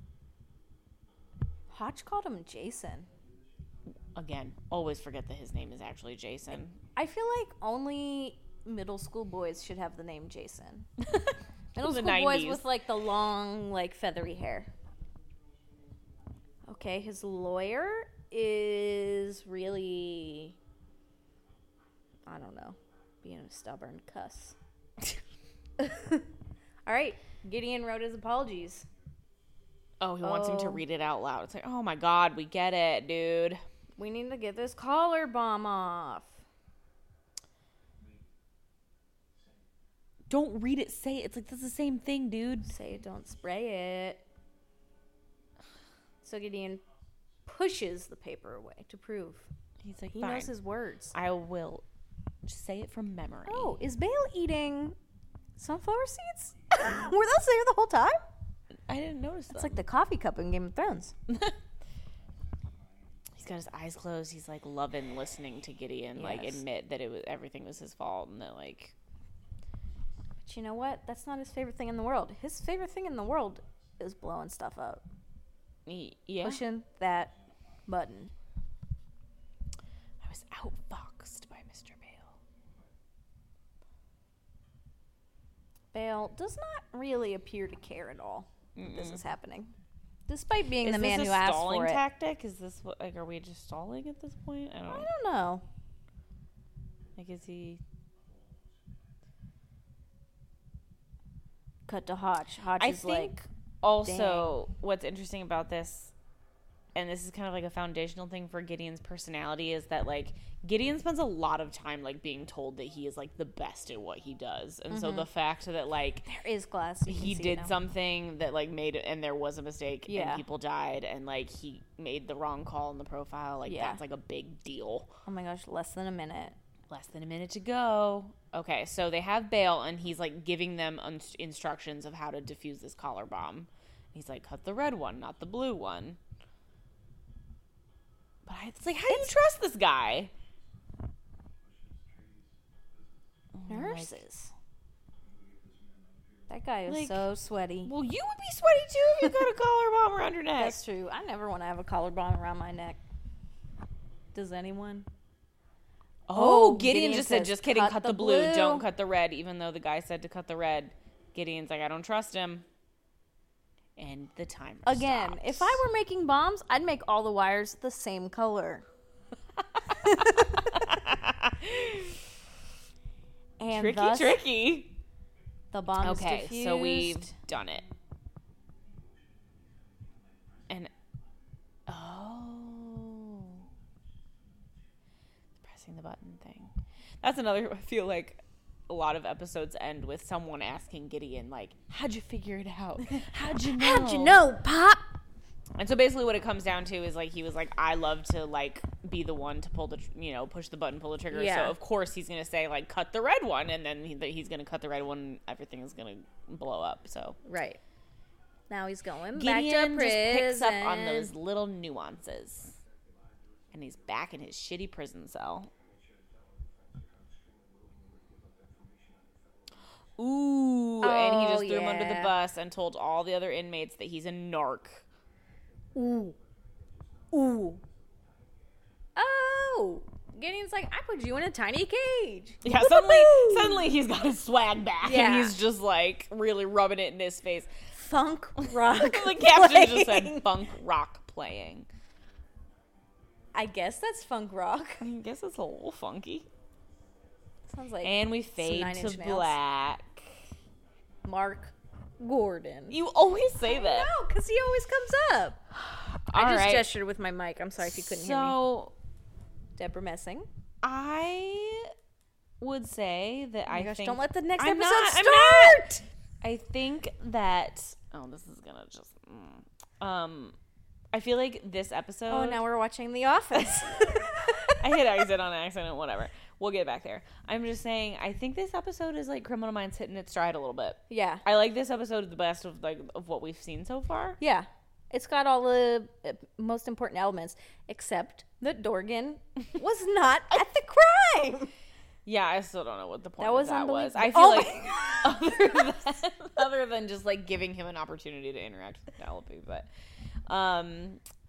Hotch called him Jason. Again, always forget that his name is actually Jason. I feel like only middle school boys should have the name Jason. Middle The school boys 90s. with like the long, like feathery hair. Okay, his lawyer is really, I don't know, being a stubborn cuss. All right, Gideon wrote his apologies. Oh, he wants him to Oh. read it out loud. It's like, oh my god, we get it, dude. We need to get this collar bomb off. Don't read it, say it. It's like that's the same thing, dude. Say don't spray it. So Gideon pushes the paper away to prove He's like, he Fine. knows his words. I will just say it from memory. Oh, is Bale eating sunflower seeds? Were those there the whole time? I didn't notice that. It's like the coffee cup in Game of Thrones. He's got his eyes closed. He's like loving listening to Gideon like Yes. admit that it was everything was his fault and that like But you know what? That's not his favorite thing in the world. His favorite thing in the world is blowing stuff up, he, yeah. pushing that button. I was outfoxed by Mr. Bale. Bale does not really appear to care at all that this is happening, despite being Is the man this who a asked stalling for it. tactic? Is this what like are we just stalling at this point? I don't I know. don't know. Like is he Cut to Hotch. Hotch I is think like, also what's interesting about this, and this is kind of like a foundational thing for Gideon's personality, is that like Gideon spends a lot of time like being told that he is like the best at what he does, and so the Mm-hmm. fact that like there is glass. You can he see it did now. something that like made it, and there was a mistake, Yeah. and people died, and like he made the wrong call in the profile, like Yeah. that's like a big deal. Oh my gosh, less than a minute. Less than a minute to go. Okay, so they have bail, and he's like giving them un- instructions of how to defuse this collar bomb. He's like, cut the red one, not the blue one. But I, it's like, how do you trust this guy? Nurses. That guy is Like- so sweaty. Well, you would be sweaty too if you got a collar bomb around your neck. That's true. I never want to have a collarbone around my neck. Does anyone? Oh, Oh, Gideon, Gideon just said, says, just kidding, cut, the, blue. don't blue." cut the red, even though the guy said to cut the red. Gideon's like, I don't trust him. And the timer. Again, stops. if I were making bombs, I'd make all the wires the same color. and tricky, thus, tricky. the bomb Okay, is diffused. so we've done it. oh. button thing. That's another. I feel like a lot of episodes end with someone asking Gideon, like, "How'd you figure it out? How'd you know? How'd you know, Pop? And so basically, what it comes down to is like he was like, "I love to like be the one to pull the tr- you know push the button, pull the trigger." Yeah. So of course he's gonna say like, "Cut the red one," and then he, that he's gonna cut the red one. and Everything is gonna blow up. So Right. Now he's going back to Gideon just prison. picks up on those little nuances, and he's back in his shitty prison cell. Ooh, and he Oh, just threw him under the yeah. bus and told all the other inmates that he's a narc. Ooh. Ooh. Oh. Gideon's like, I put you in a tiny cage. Yeah, suddenly, Woo-hoo-hoo. suddenly he's got his swag back, and Yeah. he's just like really rubbing it in his face. Funk rock. the caption playing. just said "funk rock playing." I guess that's funk rock. I guess it's a little funky. Sounds like And we fade Nine to Inch Nails. black. Mark Gordon. You always say No, that. because he always comes up. I All just right. gestured with my mic. I'm sorry if you couldn't hear me. so Deborah Messing. I would say that I Oh my gosh, think don't let the next I'm episode not- I'm start. not- I think that oh, this is gonna just mm. um. I feel like this episode. Oh, now we're watching The Office. I hit exit on accident, whatever. We'll get back there. I'm just saying, I think this episode is like Criminal Minds hitting its stride a little bit. Yeah. I like this episode the best of like of what we've seen so far. Yeah. It's got all the uh, most important elements, except that Dorgan was not at the crime. Yeah, I still don't know what the point That of was that was. I feel unbelievable. like Oh other than, other than just like giving him an opportunity to interact with Penelope, but um